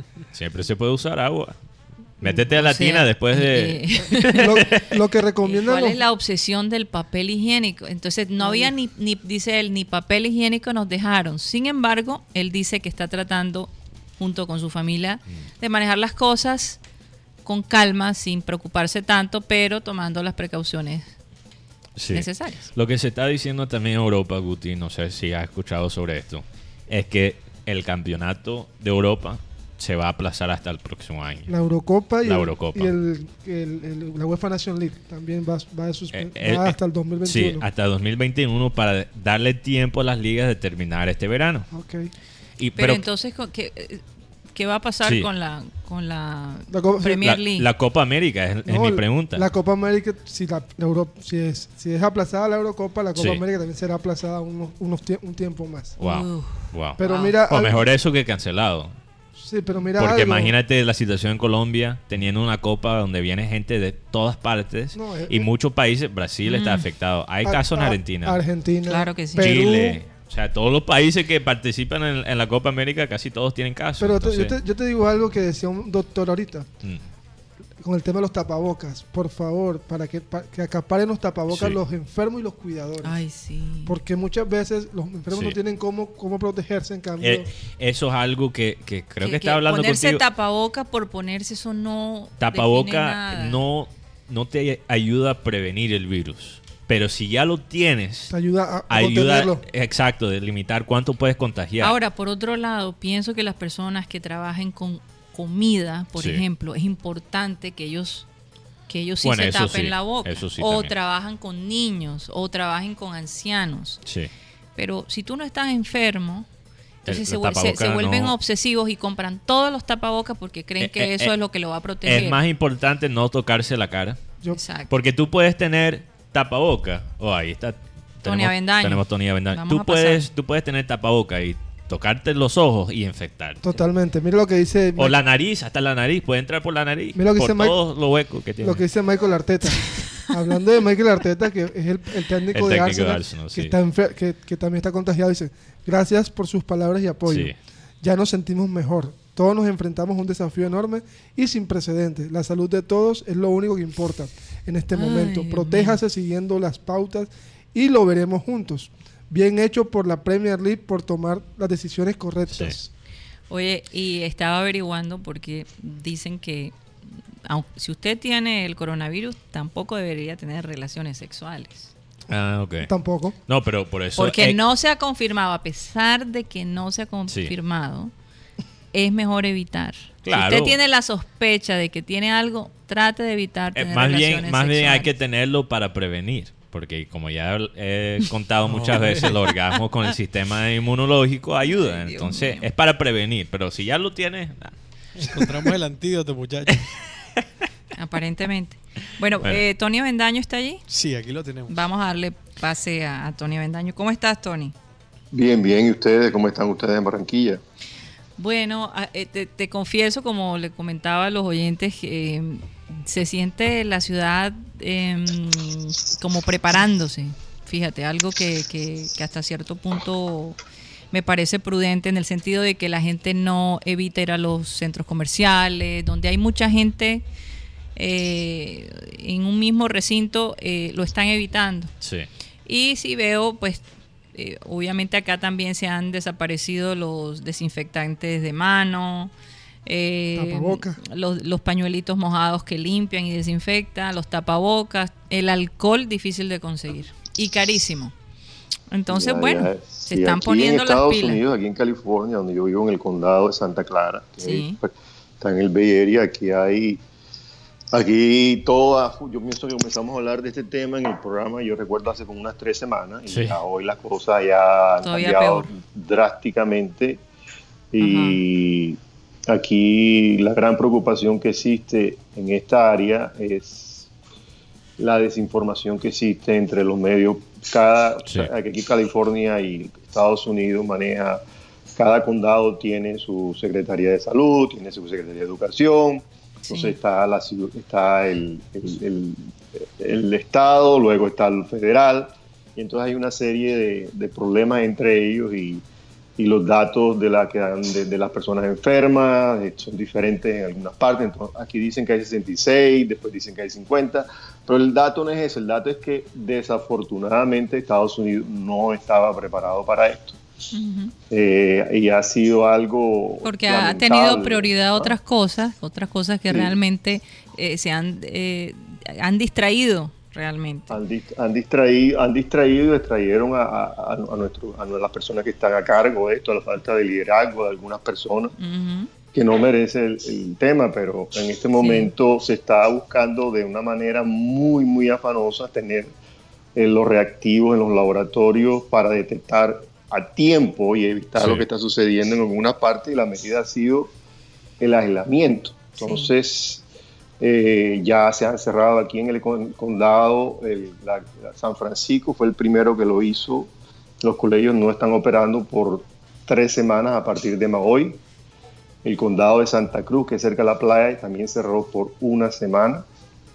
Siempre se puede usar agua. Métete a O la sea, tina después de... eh, lo, lo que recomiendan ¿Cuál los- es la obsesión del papel higiénico? Entonces, no había ni, ni, dice él, ni papel higiénico nos dejaron. Sin embargo, él dice que está tratando, junto con su familia, de manejar las cosas con calma, sin preocuparse tanto, pero tomando las precauciones Sí. necesarias. Lo que se está diciendo también en Europa, Guti, no sé si has escuchado sobre esto, es que el campeonato de Europa se va a aplazar hasta el próximo año. la Eurocopa y, La el- Eurocopa. y el, el- el- la UEFA Nation League también va, va, a Eh, eh, va eh, hasta el 2021. Sí, hasta 2021 para darle tiempo a las ligas de terminar este verano. Ok. Y, Pero, entonces, ¿con ¿qué, qué va a pasar Sí. con la, con la, La Copa- Premier League? la Copa América es, mi pregunta. La Copa América, si, la, la Euro- si, es, si es aplazada la Eurocopa, la Copa Sí. América también será aplazada unos, unos tie- un tiempo más. wow, Uf. wow. Pero Wow. mira, o mejor eso que cancelado. Sí, pero mira Porque algo. imagínate la situación en Colombia teniendo una copa donde viene gente de todas partes No, eh, y eh. muchos países. Brasil está afectado. Hay Ar- casos en Ar- Argentina, Argentina, Claro que sí. Perú, Chile. O sea, todos los países que participan en, en la Copa América casi todos tienen casos. Pero te, yo te digo algo que decía un doctor ahorita mm, con el tema de los tapabocas. Por favor, para que, pa- que acaparen los tapabocas Sí. los enfermos y los cuidadores. Ay, sí. Porque muchas veces los enfermos Sí. no tienen cómo, cómo protegerse. En cambio, eh, eso es algo que, que creo que, Que- estaba hablando ponerse contigo. tapaboca por ponerse eso no define Tapaboca nada. no, no te ayuda a prevenir el virus. Pero si ya lo tienes, te ayuda a, a ayuda, contenerlo. exacto, de limitar cuánto puedes contagiar. Ahora, por otro lado, pienso que las personas que trabajen con comida, por Sí. ejemplo, es importante que ellos que ellos sí Bueno, se tapen sí, la boca eso sí o también. trabajan con niños o trabajen con ancianos. sí. Pero si tú no estás enfermo, entonces El- se, vuelven no- obsesivos y compran todos los tapabocas porque creen Eh, que eh, eso eh, es lo que lo va a proteger. Es más importante no tocarse la cara. Yo- Exacto. Porque tú puedes tener tapaboca. Oh, ahí está. Tony Avendaño. Tenemos Tony Avendaño. Tú pasar. puedes, tú puedes tener tapaboca y tocarte los ojos y infectarte. Totalmente. Mira lo que dice. O la nariz, hasta la nariz, puede entrar por la nariz. Mira lo que por dice Mike- todos los huecos que tiene. Lo que dice Michael Arteta. Hablando de Michael Arteta, que es el, el técnico, El de técnico Arsenal, de Arsenal, que, sí. está enfer- que, que también está contagiado, dice, gracias por sus palabras y apoyo. Sí. Ya nos sentimos mejor. Todos nos enfrentamos a un desafío enorme y sin precedentes. La salud de todos es lo único que importa en este Ay, momento. Protéjase siguiendo las pautas y lo veremos juntos. Bien hecho por la Premier League por tomar las decisiones correctas. Oye, y estaba averiguando porque dicen que aun- si usted tiene el coronavirus, tampoco debería tener relaciones sexuales. Ah, ok. Tampoco. No, pero por eso. Porque eh, no se ha confirmado, a pesar de que no se ha confirmado, es mejor evitar. Claro. Si usted tiene la sospecha de que tiene algo, trate de evitar eh, tener más relaciones bien, más bien hay que tenerlo para prevenir. Porque como ya he contado muchas veces, el orgasmo con el sistema inmunológico ayuda. Entonces, mío. es para prevenir. Pero si ya lo tienes, nah. Encontramos el antídoto, muchachos. Aparentemente. Bueno, Bueno. eh, Tony Bendaño está allí. Sí, aquí lo tenemos. Vamos a darle pase a, a Tony Bendaño. ¿Cómo estás, Tony? Bien, bien. ¿Y ustedes? ¿Cómo están ustedes en Barranquilla? Bueno, eh, te, te confieso, como le comentaba a los oyentes, que, eh, se siente la ciudad em, como preparándose. Fíjate, algo que, que- que hasta cierto punto me parece prudente en el sentido de que la gente no evite ir a los centros comerciales, donde hay mucha gente eh, en un mismo recinto, eh, lo están evitando. sí. Y si veo, pues, eh, obviamente acá también se han desaparecido los desinfectantes de mano, eh, Tapabocas. los, los pañuelitos mojados que limpian y desinfectan, los tapabocas, el alcohol difícil de conseguir y carísimo. Entonces, Ya, bueno, ya. se Sí, están aquí poniendo en las Estados pilas. Unidos, aquí en California, donde yo vivo en el condado de Santa Clara, que Sí. pues, está en el Bay Area, aquí hay, aquí toda, yo pienso que comenzamos a hablar de este tema en el programa, yo recuerdo hace como unas tres semanas, y Sí. ya hoy las cosas ya han Todavía cambiado peor. drásticamente, y aquí la gran preocupación que existe en esta área es la desinformación que existe entre los medios. Cada, o sea, Sí. aquí California y Estados Unidos maneja, cada condado tiene su secretaría de salud, tiene su secretaría de educación, Sí. entonces está, la, está el, el- el- el estado, luego está el federal, y entonces hay una serie de, de problemas entre ellos y, y los datos de, la que dan de, de las personas enfermas eh, son diferentes en algunas partes. Entonces, aquí dicen que hay 66, después dicen que hay 50, pero el dato no es ese, el dato es que desafortunadamente Estados Unidos no estaba preparado para esto. Eh, y ha sido algo... Porque ha tenido prioridad ¿no? otras cosas, otras cosas que Sí. realmente eh, se han, eh, han distraído realmente. Han, dis- han distraído, han distraído y distrayeron a, a, a nuestro, a las personas que están a cargo de esto, a la falta de liderazgo de algunas personas. Que no merece el, el tema, pero en este momento se está buscando de una manera muy, muy afanosa tener eh, los reactivos en los laboratorios para detectar a tiempo y evitar Sí. lo que está sucediendo en alguna parte y la medida ha sido el aislamiento. Entonces, eh, ya se han cerrado aquí en el con- condado, San Francisco fue el primero que lo hizo. Los colegios no están operando por tres semanas a partir de hoy. El condado de Santa Cruz, que es cerca de la playa, también cerró por una semana.